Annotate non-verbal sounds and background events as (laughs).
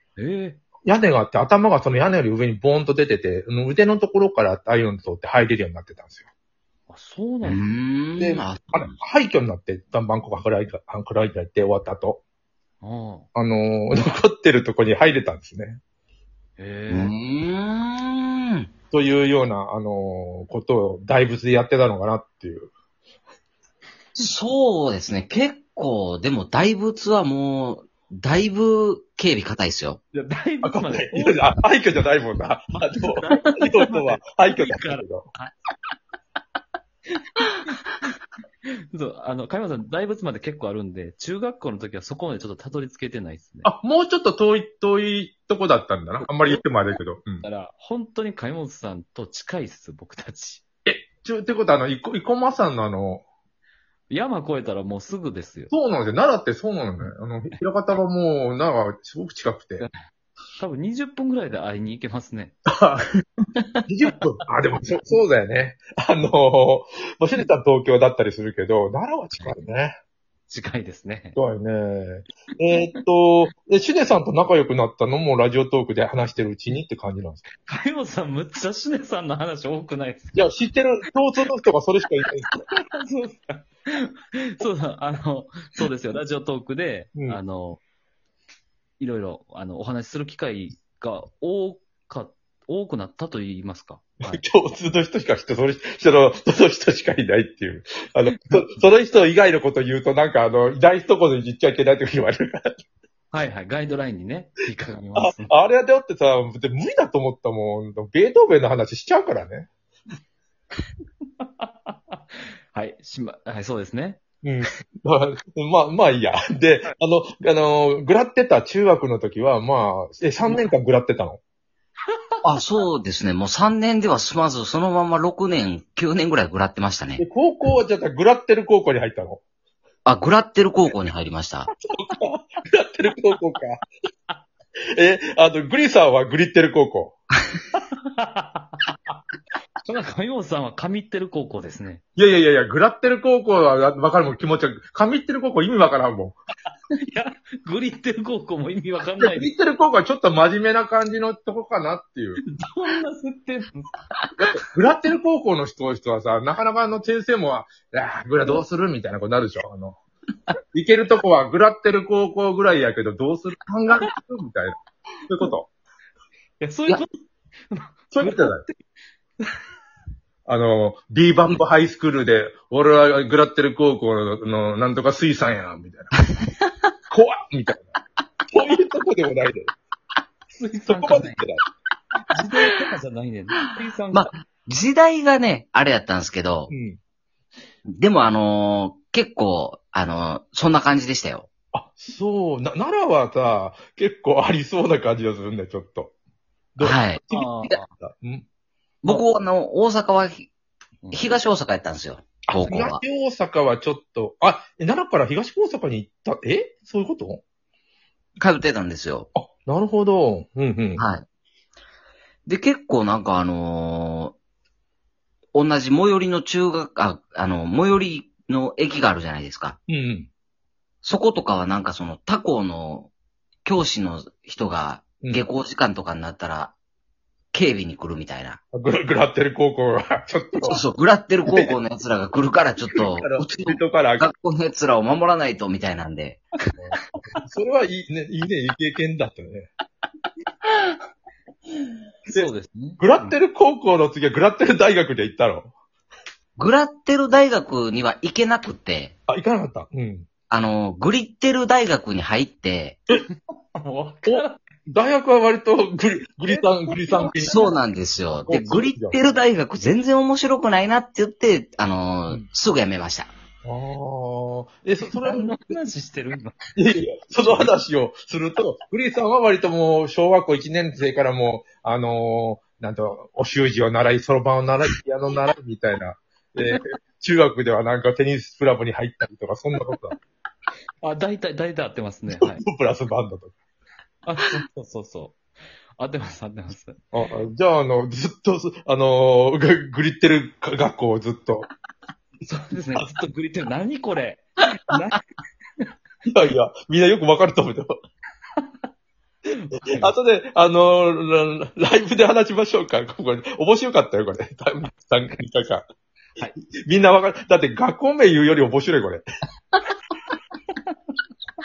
え屋根があって、頭がその屋根より上にボーンと出てて、あの腕のところから太陽の塔って入れるようになってたんですよ。ー、あ、そううなんですかーん。ああれ、廃墟になって、バンコク博覧会博覧会って終わった後、あーあのー (laughs) 残ってるとこに入れたんですね。うえーーん。というような、あのーことを大仏でやってたのかなっていう。そうですね。結構、でも大仏はもう、だいぶ警備硬いですよ。いや、だいぶあ、ごめん。で。いやあ廃墟じゃないもんな。あの、太陽とは廃墟だったけど。 (laughs) そう、あの、か山さん、大仏まで結構あるんで、中学校の時はそこまでちょっとたどり着けてないですね。あ、もうちょっと遠い、遠いとこだったんだな。あんまり言ってもあれだけど。うんだ。から、本当にか山さんと近いっす、僕たち。ちょ、ってことは、あの、いこ、いこまさんのあの、山越えたらもうすぐですよ。そうなんですよ。奈良ってそうなのね。あの、平方はもう、奈良はすごく近くて。多分20分ぐらいで会いに行けますね。 20分。 (laughs) あ、でもそ、そうだよね。あのー、まあ、シュリさん東京だったりするけど、奈良は近いね。近いですね。近いね。えーっと、で、シュネさんと仲良くなったのもラジオトークで話してるうちにって感じなんですかか山さん、むっちゃしねさんの話多くないですかいや、知ってる共通の人がそれしかいないですよ。そうですか。 (laughs) そうだ、あの、そうですよ、ラジオトークで、うんあの、いろいろ、あの、お話しする機会が多か、多くなったと言いますか。 (laughs) はい、共通の人しか知って、それ、その、その人しかいないっていう。あの、そその人以外のこと言うと、なんかあの、いない一言言っちゃいけないって言われる (laughs) から。はい、はい、ガイドラインにね、引っかかります。あれだってさ、で無理だと思ったもん。ベートーベンの話しちゃうからね。はい、しま、はい、そうですね。うん。まあ、まあいいや。で、あの、あの、グラってた中学の時は、まあ、え、3年間グラってたの。あ、そうですね。もう3年では済まず、そのまま6年、9年ぐらいグラってましたねで、。高校はじゃあ、グラってる高校に入ったの。あ、グラってる高校に入りました。グラってる高校か。え、あの、グリさんはグリってる高校。それから、上本さんは神ってる高校です (laughs) ね。いやいやいやいや、グラってる高校はわかるもん、気持ち悪い。神ってる高校意味わからんもいや、グリってる高校も意味わかんん。でない (laughs) でグリってる高校はちょっと真面目な感じのとこかなっていう。す。どんな設定なんですかグラってる高校の人人はさ、なかなかあの先生も、あーグラどうするみたいなことになるでしょあの、行けるとこはグラってる高校ぐらいやけど、どうする考えるみたいな。そういうこと。いや、そういうこと、そういうことじゃない。あの、ビーバンプハイスクールで、俺はグラってる高校の、のなんとか水産や、みたいな。 (laughs) 怖っみたいな。そういうとこでもないで。水そ産こかまなでい行。ってない。時代とかじゃないねん。水産ま時代がね、あれやったんですけどう、ん。でもあのー結構、あのーそんな感じでしたよ。あ、そう、な、奈良はさ、結構ありそうな感じがするんだよ、ちょっと。どうはい。あーうん僕、あの、大阪は、ひうん東大阪やったんですよ。高校は東。大阪はちょっと、あ、奈良から東大阪に行った、えそういうこと通ってたんですよ。あ、なるほど。うんうん。はい。で、結構なんかあのー同じ最寄りの中学、あ、あの、最寄りの駅があるじゃないですか。うんうん。そことかはなんかその他校の教師の人がうん下校時間とかになったら警備に来るみたいな。グラグラってる高校は、ちょっと、そうそう、グラってる高校の奴らが来るからちょっと、うちの人から、学校の奴らを守らないとみたいなんで。それはいいね、いいね、いい経験だったね。そうですね。グラッテル高校の次はグラッテル大学で行ったろ。グラってる大学には行けなくて、あ、行かなかった。うん。あの、グリってる大学に入って、もう分からん大学は割とグリ、グリさん、グリさん系そうなんですよ。で、そうそうグリってる大学全然面白くないなって言って、あのうーん、すぐ辞めました。ああ。え、そ、それは、 (laughs) 何の話してる今。いやいやその話をすると、グリーさんは割ともう、小学校1年生からもう、あのーなんと、お習字を習い、そろばんを習い、ピアノを習い、みたいな。えー中学ではなんかテニスクラブに入ったりとか、そんなことだ。あ、大体、大体合ってますね。はい。プラスバンドとか。あ、そうそうそう。合ってます、合ってます。ああじゃあ、あの、ずっと、あのーぐグリってる学校をずっと。そうですね。ずっとグリってる。何これないやいや、みんなよくわかると思うよ。後で、あのーラ、ライブで話しましょうか。これ、面白かったよ、これ。参加したか。はい。みんなわかる。だって学校名言うより面白い、これ。